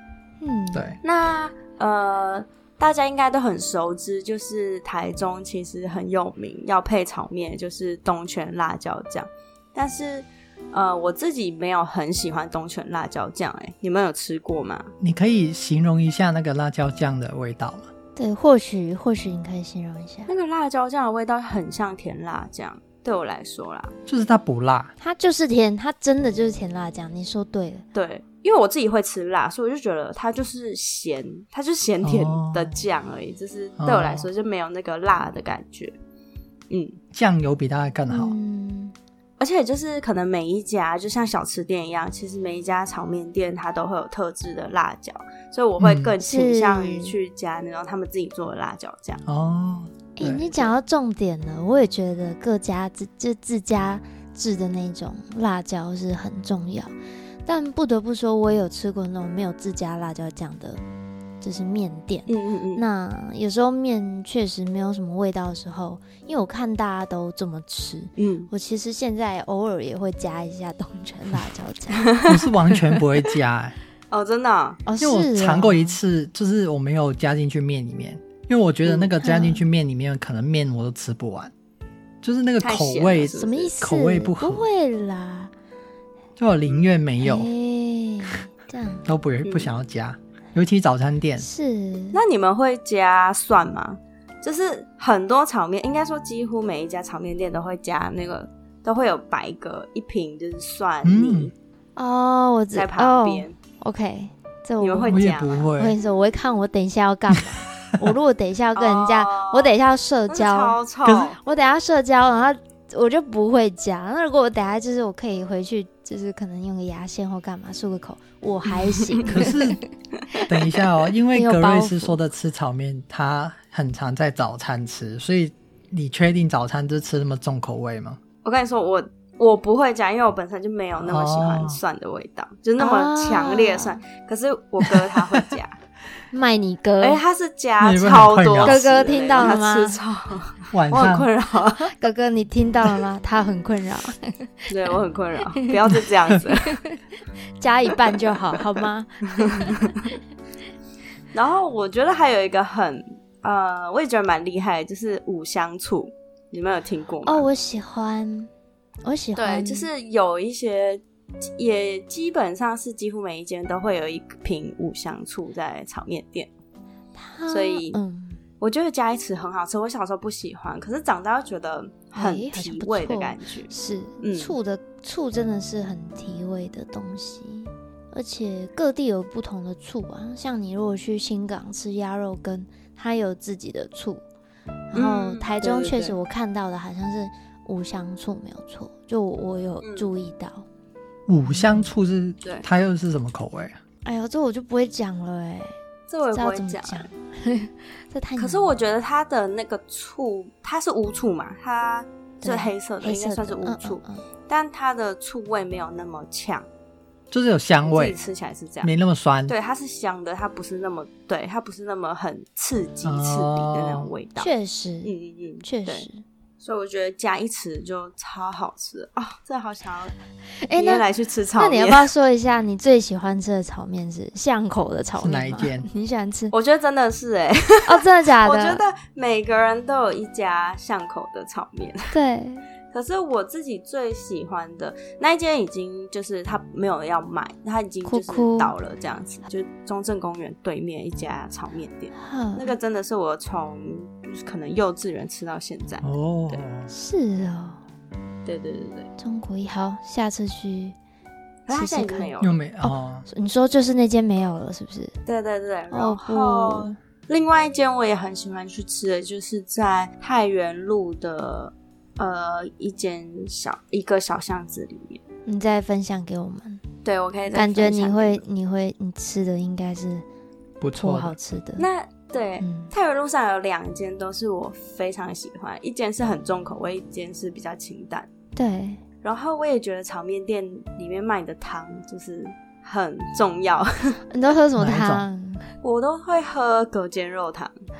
嗯，对，那呃，大家应该都很熟知，就是台中其实很有名，要配炒面就是东泉辣椒酱，但是。呃，我自己没有很喜欢东泉辣椒酱，哎，你们有吃过吗？你可以形容一下那个辣椒酱的味道吗？对，或许或许你可以形容一下，那个辣椒酱的味道很像甜辣酱，对我来说啦，就是它不辣，它就是甜，它真的就是甜辣酱，你说对了，对，因为我自己会吃辣，所以我就觉得它就是咸，它就是咸甜的酱而已，就是对我来说就没有那个辣的感觉。嗯，酱油比它还更好。嗯，而且就是可能每一家就像小吃店一样，其实每一家炒面店它都会有特制的辣椒，所以我会嗯更倾向于是去加那种他们自己做的辣椒酱。哦，哎、对你讲到重点了，我也觉得各家自就自家制的那种辣椒是很重要，但不得不说，我也有吃过那种没有自家辣椒酱的，就是面店。嗯嗯嗯，那有时候面确实没有什么味道的时候，因为我看大家都这么吃，嗯，我其实现在偶尔也会加一下东泉辣椒酱。我是完全不会加、欸，哦，真的哦、哦， 因为我是尝哦过一次，就是我没有加进去面里面，因为我觉得那个加进去面里面，可能面我都吃不完，就是那个太口咸了味，是什么意思？口味不合不会啦，就我宁愿没有，哎这样都不不想要加，尤其早餐店，是那你们会加蒜吗？就是很多炒面，应该说几乎每一家炒面店都会加那个，都会有摆一个一瓶就是蒜泥嗯哦，我知在旁边。哦、OK，这我你们会我也加不吗我跟会，你说，我会看我等一下要 干嘛。我如果等一下要跟人家，哦我等一下要社那交，超臭。可是我等一下社交，然后我就不会加。那如果我等一下就是我可以回去，就是可能用个牙线或干嘛漱个口，我还 行。可 是等一下哦，因为很有格包瑞袱斯说的吃炒面，他很常在早餐吃，所以你确定早餐就吃那么重口味吗？我跟你说，我我不会加，因为我本身就没有那么喜欢哦蒜的味道，就是那么强烈的蒜。可是我哥他会加，卖你哥，哎、他是加那你不是很超困多扰次哥哥的听嘞到了他吗吃超，晚我很上困扰， 哥哥你听到了吗？他很困扰，对我很困扰，不要再这样子。加一半就好，好 吗？然后我觉得还有一个很呃，我也觉得蛮厉害的，就是五香醋，你们有听过吗？哦，我喜欢，我喜对，欢，就是有一些，也基本上是几乎每一间都会有一瓶五香醋在炒面店。它所以嗯，我觉得加一匙很好吃，我小时候不喜欢，可是长大又觉得很哎好像提不味的错感觉。是、嗯醋的醋真的是很提味的东西，而且各地有不同的醋啊，像你如果去新港吃鸭肉羹，它有自己的醋，然后嗯台中对对确实对我看到的好像是五香醋没有错，就我我有嗯注意到。五香醋是对，它又是什么口味啊？哎呦，这我就不会讲了哎、这我也知不道会怎么讲。讲， 这太难了可是我觉得它的那个醋，它是无醋嘛，它是对黑色的，黑应色的该算是无醋，嗯嗯但它的醋味没有那么呛，就是有香我自味己，吃起来是这样。没那么酸。对，它是香的，它不是那么对，它不是那么很刺激、哦刺鼻的那种味嗯道。确嗯实，嗯嗯，确对实。所以我觉得加一匙就超好吃哦，真的好想要哎，明天那来去吃那炒你要面不。要说一下你最喜欢吃的炒面是巷口的炒面吗是哪一 间？ 你喜欢吃？我觉得真的是哎、哦，真的假的？ 我觉得每个人都有一家巷口的炒面， 对，可是我自己最喜欢的那一间已经就是他没有要买，他已经就哭哭是倒了这样子，就是中正公园对面一家炒面店，那那个真的是我从就是可能幼稚园吃到现在。哦，是哦，对对对对，中国一好，下次去可是他试现在试已经看没。有又了。没哦，你说就是那间没有了，是不是？对对对，然哦后不，另外一间我也很喜欢去吃的，就是在太原路的呃一间小一个小巷子里面。你再分享给我们，对，我可以再感觉分你享会给你会你吃的应该是不颇错好的。吃的。你那对。嗯，太原路上有两间都是我非常喜欢，一间是很重口味，一间是比较清淡。对，然后我也觉得炒面店里面卖的汤就是很重要， 你都喝什么哪一种汤？我都会喝隔间肉汤。